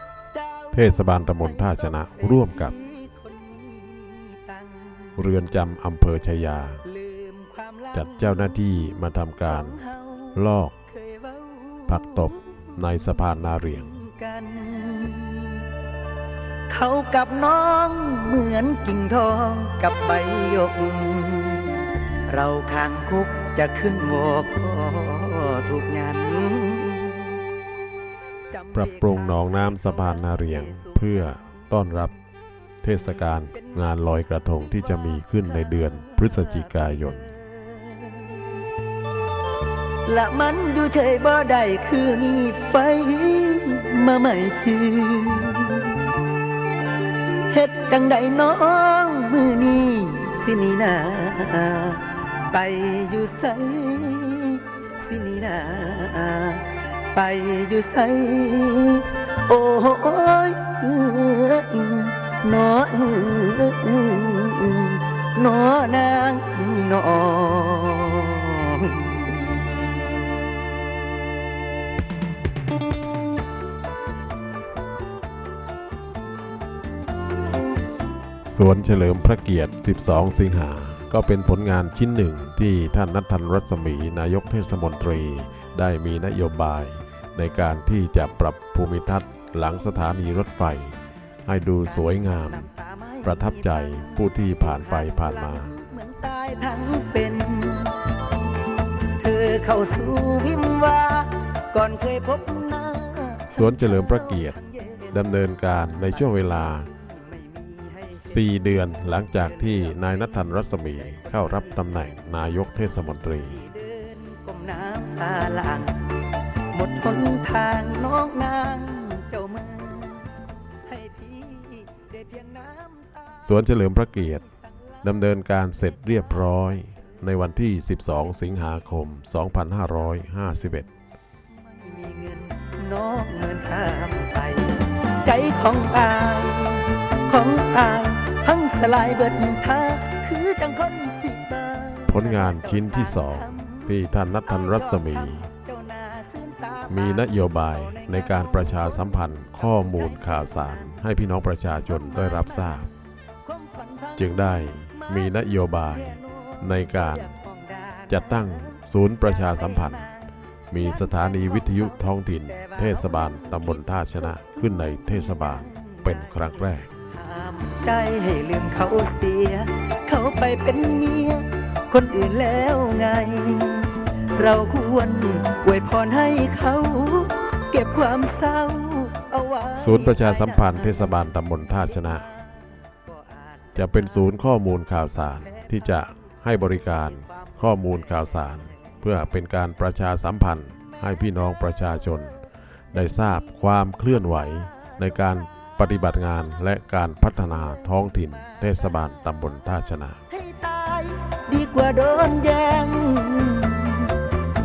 เทศบาลตำบลท่าชนะร่วมกับ เรือนจำอำเภอชายา จัดเจ้าหน้าที่มาทำการลอก ผักตบในสะพานนาเรียงกันเขากับน้องเหมือนกิ่งทองกับใบหยก เราข้างคุกจะขึ้นโงกทุกงานปรับปรุงหนองน้ำสะพานนาเรียงเพื่อต้อนรับเทศกาลงานลอยกระทงที่จะมีขึ้นในเดือนพฤศจิกายน ละมันอยู่เฉยบ่ได้คือมีไฟมาใหม่คือเฮ็ดจังใดน้องมือนี้สินีนา ไปอยู่ไสสินีนา ไปอยู่ไสโอ้ยนอหนอนางนอ สวนเฉลิมพระเกียรติ 12 สิงหา ก็เป็นผลงานชิ้นหนึ่งที่ท่านนัทธันรัศมีนายกเทศมนตรี ได้มีนโยบาย ในการที่จะปรับภูมิทัศน์หลังสถานีรถไฟ ให้ดูสวยงาม ประทับใจผู้ที่ผ่านไปผ่านมาเหมือนตายทั้งเป็น เธอเข้าสู่วิมวาก่อนเคยพบหน้าสวนเฉลิมพระเกียรติดำเนินการในช่วงเวลา 4 เดือนหลังจากที่นายนัทธันรัศมีเข้ารับตำแหน่งนายกเทศมนตรีเดินก้มน้ำตาหลังหมดหนทางน้องนางเจ้ามือให้พี่ได้เพียงน้ำตาสวนเฉลิมพระเกียรติดำเนินการเสร็จเรียบร้อยในวันที่ 12 สิงหาคม 2551ไม่มีเงินน้องเงินข้ามไป ใจของอายของอายพัง สลายเบิดท่าคือจังคนสิตาผลงานชิ้นที่สองที่ท่านนัทธันรัศมี มีนโยบายในการประชาสัมพันธ์ข้อมูลข่าวสารให้พี่น้องประชาชนได้รับทราบ จึงได้มีนโยบายในการจัดตั้งศูนย์ประชาสัมพันธ์ มีสถานีวิทยุท้องถิ่น เทศบาลตำบลท่าชนะขึ้นในเทศบาลเป็นครั้งแรก ใจให้ลืมเขาเสีย เขาไปเป็นเมีย คนอื่นแล้วไง เราควรอวยพรให้เขา เก็บความเศร้าเอาไว้ศูนย์ประชาสัมพันธ์เทศบาลตำบลท่าชนะ จะเป็นศูนย์ข้อมูลข่าวสารที่จะให้บริการข้อมูลข่าวสาร เพื่อเป็นการประชาสัมพันธ์ให้พี่น้องประชาชน ได้ทราบความเคลื่อนไหวในการ ปฏิบัติงานและการพัฒนาท้องถิ่นเทศบาลตำบลท่าชนะให้ตายดีกว่าโดนแยง